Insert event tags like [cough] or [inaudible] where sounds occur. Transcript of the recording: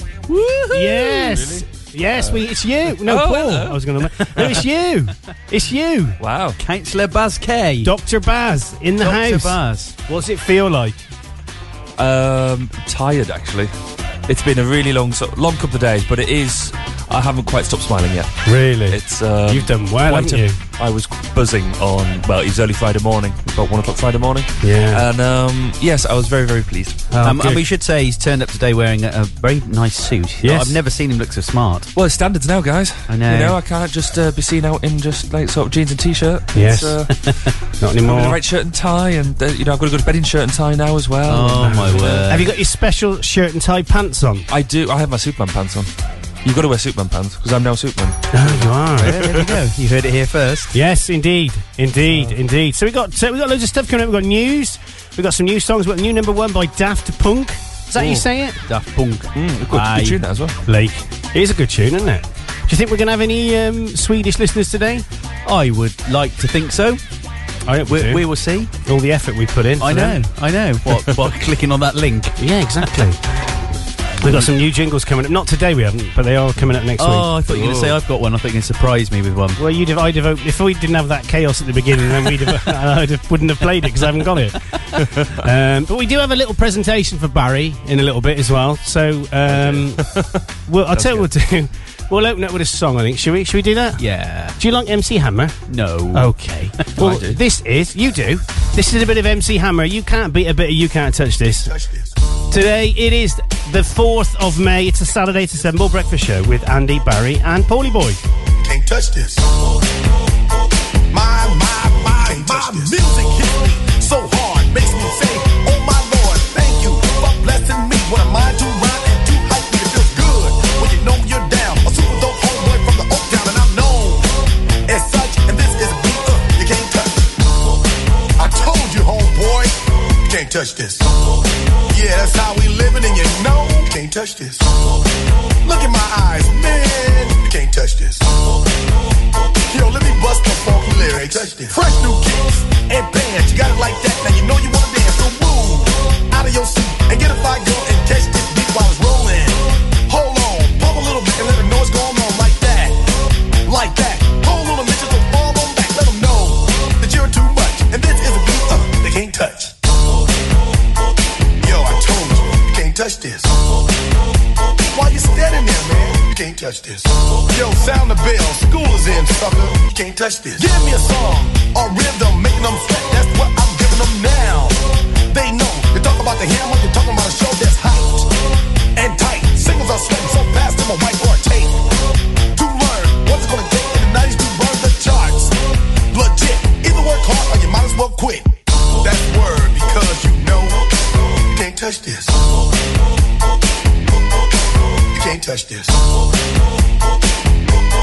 Woohoo! Yes. Yes, we, it's you. No, Oh, Paul. hello. I was going to. No, it's you. It's you, Wow. Councillor Baz K. Doctor Baz, in the Dr. house. Baz. What's it feel like? Um, tired actually. It's been a really long, so- long couple of days, but it is. I haven't quite stopped smiling yet. Really, It's. Um, you've done well, quite haven't a- you? I was buzzing on. Well, it was early Friday morning, about one o'clock Friday morning, Yeah. and um, yes, I was very, very pleased. Oh, um, and good. we should say he's turned up today wearing a, a very nice suit. Yes. I've never seen him look so smart. Well, it's standards now, guys. I know. You know, I can't just uh, be seen out in just like sort of jeans and t-shirt. Yes. Oh. It's, [laughs] uh, Not I'm in the anymore. right shirt and tie, and uh, you know, I've got to go to bed in shirt and tie now as well. Oh [laughs] my word! Have you got your special shirt and tie pants on? I do. I have my Superman pants on. You've got to wear Superman pants because I'm now Superman. Oh, you are. Yeah, [laughs] there we go. You heard it here first. Yes, indeed, indeed, indeed. So we got so we got loads of stuff coming up. We have got news. We have got some new songs. We have got new number one by Daft Punk. Is that how you Ooh. say it? Daft Punk. Hmm. Good, good tune that as well. Blake. It is a good tune, isn't it? Do you think we're going to have any um, Swedish listeners today? I would like to think so. I don't We, we will see. All the effort we put in. I for know. them. I know. [laughs] What? By clicking on that link. Yeah, exactly. We've got some new jingles coming up. Not today, we haven't, but they are coming up next Oh, I week. thought you were going to say I've got one. I thought you are going to surprise me with one. Well, you'd have, I'd have, op- if we didn't have that chaos at the beginning, then we'd have, [laughs] I'd have, wouldn't have played it because I haven't got it. Um, but we do have a little presentation for Barry in a little bit as well. So, um, [laughs] we'll, I'll tell you what we'll do. [laughs] We'll open up with a song, I think. Should we? Should we do that? Yeah. Do you like MC Hammer? Mm. No. Okay. Well, do. this is you do. This is a bit of MC Hammer. You can't beat a bit of you can't touch this. Today it is the fourth of May. It's a Saturday to Seven Ball Breakfast Show with Andy Barry and Paulie Boy. Can't touch this. My, my, my, my music hits me so hard. Makes me say, oh my lord, thank you for blessing me. What a mind to rhyme and to hype me. It feels good when you know you're down. A super dope homeboy from the Oak Town and I'm known as such. And this is a beat up you can't touch. I told you, homeboy, you can't touch this. Yeah, that's how we living and you know you can't touch this. Look in my eyes, man, you can't touch this. Yo, let me bust the funky lyrics. Fresh new kicks and bands. You got it like that. Now you know you wanna dance. So move out of your seat and get a fire girl and catch this beat while it's rolling. Hold on, pump a little bit and let them know what's going on like that, like that. Hold on a minute, just fall on back. Let them know that you're too much and this is a beat up they can't touch. Yo, I told you, you can't touch this. Why you standing there, man? You can't touch this. Yo, sound the bell. School is in, sucker. You can't touch this. Give me a song, a rhythm, making them sweat. That's what I'm giving them now. They know. You talk about the hammer, you're talking about a show that's hyped and tight. Singles are sweating so fast, I'm a white or tape. To learn what's it gonna take in the 90s to burn the charts. Legit. Either work hard or you might as well quit. That word, because you know you can't touch this. You can't touch this.